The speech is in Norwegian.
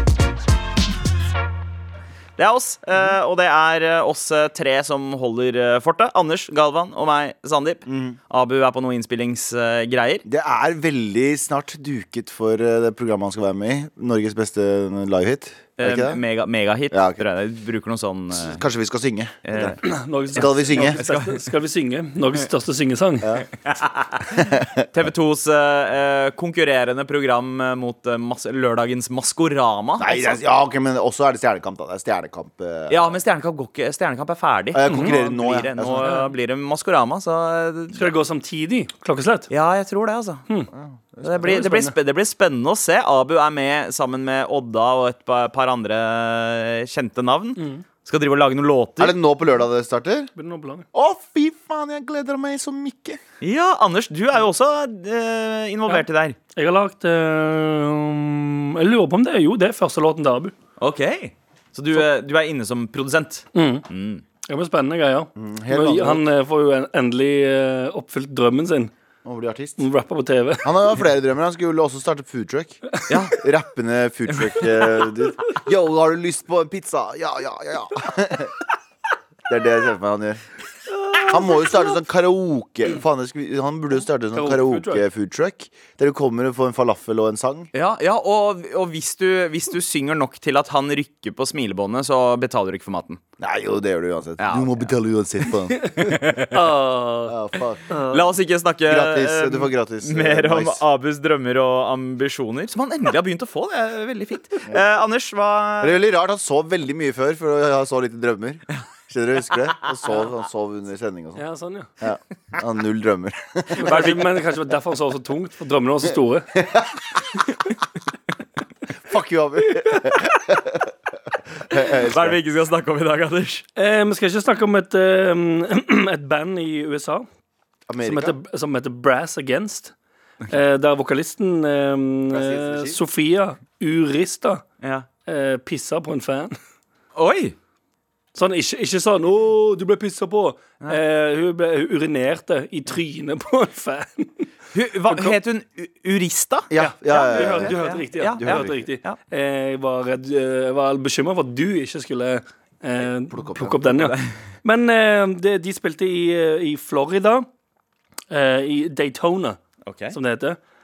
Det er oss, Mm. og det er eh, oss eh, tre som holder fortet. Anders, Galvan og meg, Sandeep. Abu er på noen innspillingsgreier. Det er veldig snart duket for det programmet han skal være med i. Norges beste livehit. Eh, Mega, megahit. Ja, okay. tror jeg. Jeg bruker noe sånn uh, Kanskje vi skal synge. eh, Norges Skal vi synge? Skal, skal vi synge? Norges største syngesang? TV 2s uh, konkurrerende program mot mas lørdagens Maskorama. Nei, altså. er, ja, ok, men også er det Stjernekamp, da. Det er Stjernekamp. eh, Ja, men Stjernekamp, går ikke, Stjernekamp er ferdig. Ja, jeg konkurrerer nå, blir det, Jeg nå skjønner. blir det Maskorama, så eh, Skal det gå samtidig? Klokkeslett? Ja, jeg tror det, altså. Det, blir, det, blir spe- det blir spennende å se. Abu er med sammen med Odda og et par, par andre eh, kjente navn. Skal drive og lage noen låter. Er det nå på lørdag det starter? Blir det noe på laget? Å, fy faen, jeg gleder meg så mye. Ja, Anders, du er jo også eh, involvert i det her. Jeg har lagt eh, Jeg lurer på om det er jo det er første låten til Abu. Ok Så du, eh, du er inne som produsent? Det men spennende greier. Mm, Men han eh, får jo en, endelig eh, oppfylt drømmen sin. Å bli artist. Han å på TV. Han har flere drømmer. Han skulle også starte foodtruck. Ja. Rappende foodtruck. Uh, Yo, har du lyst på en pizza? Ja, ja, ja. ja. Det er det jeg ser for meg han gjør. Han må jo starte sånn karaoke Faen, Han burde jo starte sånn Karaoke karaoke-foodtruck. Der du kommer og får en falafel og en sang. Ja, ja og, og hvis, du, hvis du synger nok til at han rykker på smilebåndet, så betaler du ikke for maten. Nei, jo, det gjør du uansett. Ja, Du må betale uansett. på den. La oss ikke snakke Gratis. eh, Du får gratis. eh, mer om nice. Abus drømmer og ambisjoner, som han endelig har begynt å få. Det er veldig fint. Eh, Anders, hva Det er veldig rart. Han sov veldig mye før for å ha så lite drømmer. Skjønner du, husker du det? Han sov, han sov under sending og sånn. ja, sånn, ja. Ja. Han har null drømmer. Kanskje, men kanskje det var derfor han sov så tungt, for drømmene var så store. Fuck you, Abu. Hva er det vi ikke skal snakke om i dag, Anders? Eh, vi skal ikke snakke om et, eh, et band i USA som Amerika. heter, som heter Brass Against. Eh, der vokalisten eh, Machine? Sofia Urista Ja. eh, pissa på en fan. Oi! Sånn, ikke, ikke sånn 'Å, du ble pissa på'. Eh, hun, ble, hun urinerte i trynet på en fan. Hun, hva, het hun Urista? Ja, ja, Du ja, ja, hørte, du hørte riktig. Ja. Du ja. hørte riktig. Ja. Eh, Jeg var, redd, eh, jeg var bekymra for at du ikke skulle eh, Plukke opp plukke opp den. Ja. Men eh, de, de spilte i, eh, i Florida, eh, i Daytona, okay. som det heter.